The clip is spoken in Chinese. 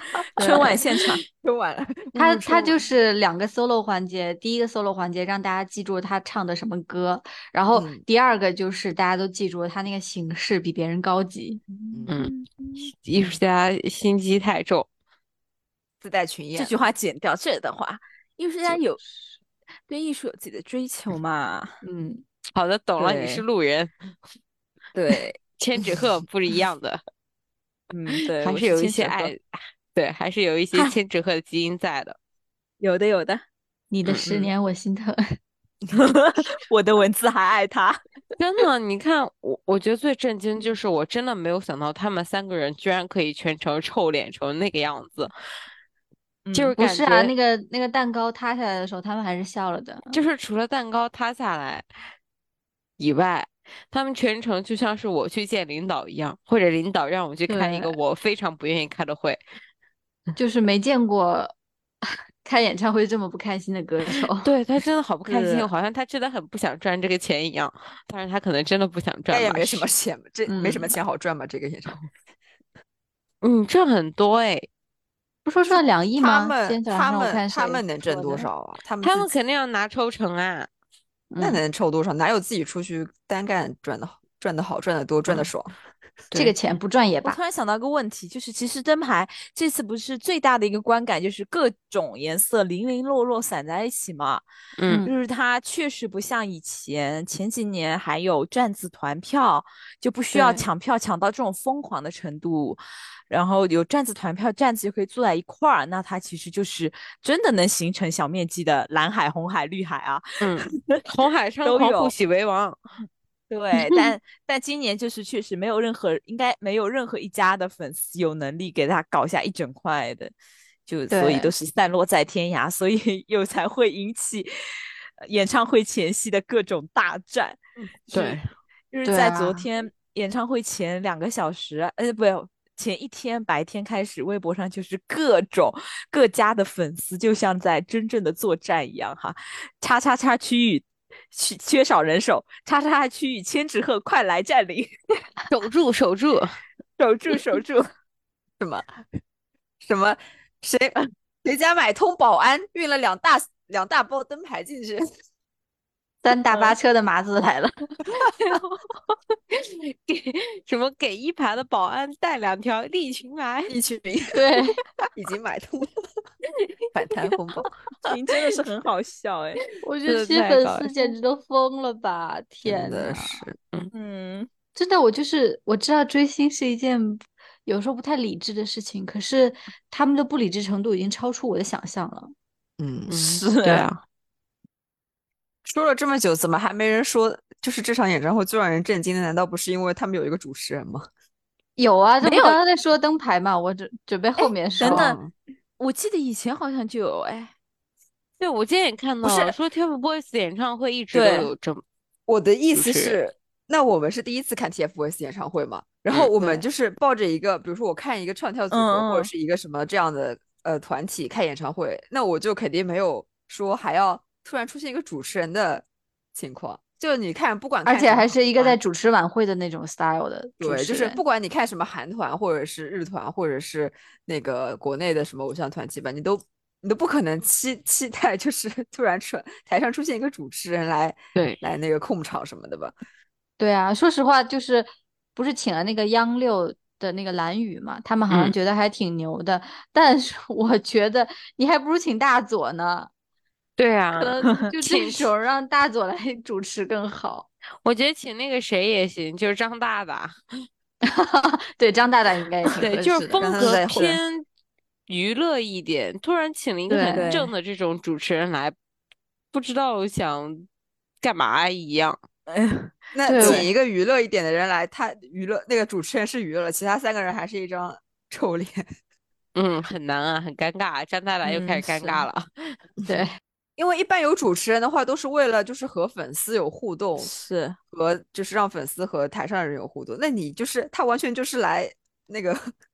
春晚现场，春晚了，他侮辱他春就晚是两个 solo 环节，第一个 solo 环节让大家记住他唱的什么歌，然后嗯第二个就是大家都记住他那个形式比别人高级。嗯，艺术家心机太重，自带群演这句话剪掉这的话，艺术家有对艺术有自己的追求 嘛？嗯，好的，懂了，你是对路人，对， 千纸鹤不是一样的，嗯，对，还我是有一千些纸鹤爱，对，还是有一些嗨千纸鹤的基因在的。有的有的， 你的嗯十嗯年我心疼。我的文字还爱他。真的，你看我，我觉得最震惊就是，我真的没有想到他们三个人居然可以全程臭脸成那个样子，就是不感是啊，觉那个那个蛋糕塌下来的时候，他们还是笑 了的。就是除了蛋糕塌下来以外，他们全程就像是我去见领导一样，或者领导让我去看一个我非常不愿意开的会。就是没见过 开演唱会这么不开心的歌手。对他真的好不开心，是好像他真的很不想赚这个钱一样。但是他可能真的不想他赚也吧。没什么钱嘛，这没什么嗯钱好赚嘛，这个演唱会。嗯，赚很多哎， 不说赚两亿他吗？今们天早他上我们看他谁们能挣说多的？少啊？他们他自们己肯定要拿抽成啊。那嗯能抽多少？哪有自己出去单干赚的好、赚的好、赚的多、赚的嗯爽？这个钱不赚也我罢突。然想到一个问题，就是其实灯牌这次不是最大的一个观感，就是各种颜色零零落落散在一起嘛，嗯，就是它确实不像以前前几年还有站子团票，就不需要对抢票抢到这种疯狂的程度，然后有站子团票，站子就可以坐在一块儿，那它其实就是真的能形成小面积的蓝海、红海、绿海啊，嗯，红海上都狂有不喜为王。对， 但但今年就是确实没有任何，应该没有任何一家的粉丝有能力给他搞下一整块的，就所以对都是散落在天涯，所以 又才会引起呃演唱会前夕的各种大战。就是对，就是对在昨啊天演唱会前两个小时，呃，不，前一天白天开始，微博上就是各种各家的粉丝，就像在真正的作战一样哈。叉叉叉区域缺缺少人手，叉叉叉区域千纸鹤快来占领，守住，守住。守住守 住。什么谁谁家买通保安，运了两大两大包灯牌进去？ 三嗯大巴车的麻子来了，给什么给一排的保安带两条利群来，一群民对，已经买通了，反弹红包。您真的是很好笑哎，我觉真的得这些太搞粉笑丝简直都疯了吧！天真的呐，是， 嗯，真的，我就是我知道追星是一件有时候不太理智的事情，可是他们的不理智程度已经超出我的想象了。嗯，是对啊啊，说了这么久，怎么还没人说？就是这场演唱会最让人震惊的，难道不是因为他们有一个主持人吗？有哎啊，这没不有刚刚在说灯牌嘛，我准准备后面说。等的等，我记得以前好像就有哎， 对我今天也看不到是了，说 TFBOYS 演唱会一直都对有这么，我的意主思持人是，那我们是第一次看 TFBOYS 演唱会嘛？然后嗯我们对就是抱着一个，比如说我看一个唱跳组合或嗯者嗯是一个什么这样的呃团体看演唱会，那我就肯定没有说还要突然出现一个主持人的情况。就你看，不管看而且什么还是一个团在主持晚会的那种 style 的主对，持就是人不管你看什么韩团，或者是日团，或者是那个国内的什么偶像团体吧，你都你都不可能期期待，就是 突然出台上出现一个主持人来对来那个控场什么的吧。对啊，说实话，就是不是请了那个央六的那个蓝宇嘛，他们好像嗯觉得还挺牛的，但是我觉得你还不如请大佐呢，对啊可， 能呃就这请时候让大佐来 主持更好。我觉得请那个谁也行，就是张大大，对，张大大应该也 挺对，合就是适的风让他格在后面偏娱乐一点，突然请了一个对很对正的这种主持人来，不知道想干嘛一样。嗯那对请一个娱乐一点的人来，他娱乐那个主持人是娱乐了，其他三个人还是一张 臭脸。嗯，很难啊，很尴尬啊，张大大又开嗯始尴是尬了。对，因为一般有主持人的话，都是为了就是和粉丝有互动，是和就是让粉丝和台上的人有互动。那你就是他完全就是来那个